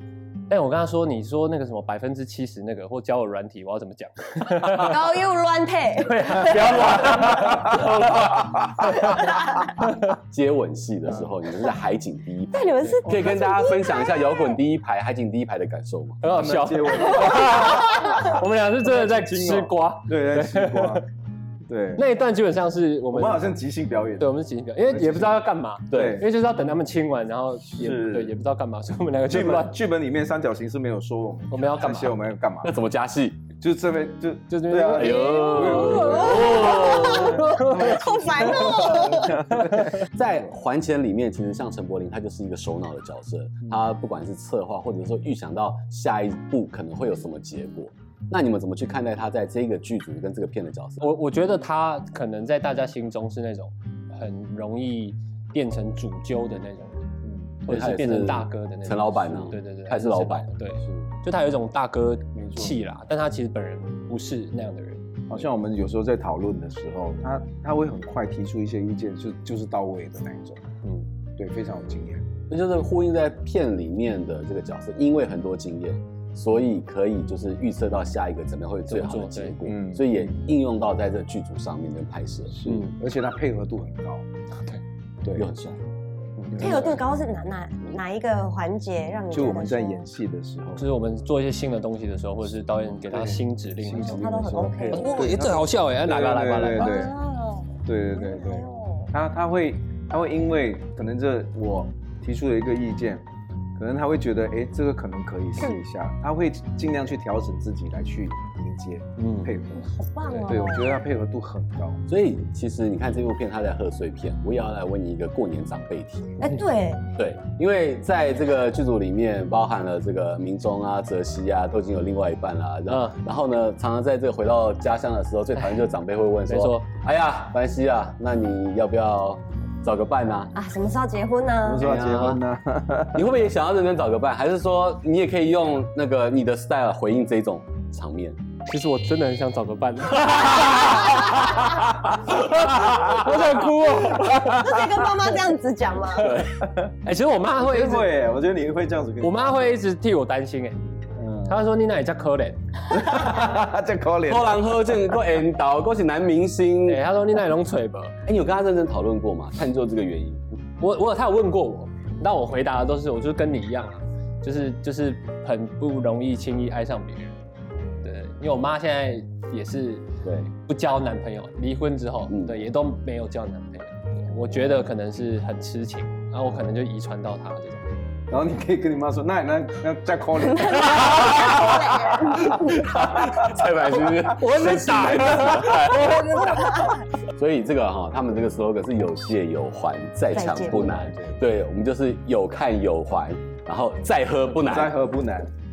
但我跟他说，你说那个什么百分之七十那个或教我软体，我要怎么讲？高又乱配， 啊 接吻戏的时候，你们是在海景第一 排但，你们是可以跟大家分享一下摇滚第一排、海景第一排的感受吗？很好笑。接吻 我们俩是真的在吃瓜。 对，在吃瓜。 对，那一段基本上是我我们们好像即兴表演。对，我们是即兴表演，因为也不知道要干嘛，对因为就是要等他们亲完，然后也是对，也不知道干嘛，所以我们两个就剧乱本，剧本里面三角形是没有说我们我们要干那嘛？些我们要干嘛那，怎么加戏？就这边就 就这边对啊，哎好烦哦。在《还钱》里面，其实像陈柏霖，他就是一个首脑的角色，他不管是策划，或者说预想到下一步可能会有什么结果。那你们怎么去看待他在这个剧组跟这个片的角色？ 我我觉得他可能在大家心中是那种很容易变成主揪的那种，嗯，或者是变成大哥的那种。陈老板啊对对对，他也是老板对，就他有一种大哥气啦，但他其实本人不是那样的人。好像我们有时候在讨论的时候，他他会很快提出一些意见，就就是到位的那一种。嗯嗯，对，非常有经验。那就是呼应在片里面的这个角色，因为很多经验，所以可以就是预测到下一个怎么样会有最好的结果，对嗯所以也应用到在这剧组上面跟拍摄，嗯是，嗯而且他配合度很高。对又对很，帅。配合度高是哪哪哪一个环节让你觉就得我们在演说戏的时候，就是我们做一些新的东西的时候，或者是导演给他新指令的时候，他都很 OK 的我说哇，也哦这好笑哎，来吧来吧来吧，对哦对对对对。哦他他会他会因为可能这我提出了一个意见，可能他会觉得哎这个可能可以试一下，他会尽量去调整自己来去迎接嗯配合。好棒哦！对，我觉得他配合度很高。所以其实你看这部片，它在贺岁片，我也要来问你一个过年长辈题。哎，对，对，因为在这个剧组里面，包含了这个明忠啊、泽熙啊，都已经有另外一半啦。然后，然后呢，常常在这个回到家乡的时候，最讨厌就是长辈会问没说错：“哎呀，凡西啊，那你要不要找个伴呐、啊，什么时候结婚呢我？哎说要结婚呢、 你会不会也想要认真找个伴？还是说你也可以用那个你的 style 回应这种场面？ 其实我真的很想找个伴， 我想哭哦。那可以跟爸妈这样子讲吗？哎，其实我妈会一会直，会，我觉得你会嗯这样子跟我妈会一直替我担心哎， 她会说你那也叫可怜，妈在可 偷怜，狼喝哎见过 N 导，过去男明嗯星。哎，哎、她说你那龙吹吧。你有跟他认真讨论过吗？探究这个原因。我我有他有问过我，但我回答的都是我就跟你一样啊，就是就是很不容易轻易爱上别人。对，因为我妈现在也是对，不交男朋友，离婚之后，嗯对，也都没有交男朋友。对我觉得可能是很痴情，然后我可能就遗传到她这种。然后你可以跟你妈说，那那那在可 怜， 蔡白是不是？我会被打，我会被打。 所以这个哈、他们这个 slogan 是有借有还，再抢不难。对，我们就是有看有还，然后再喝不难。再喝不难。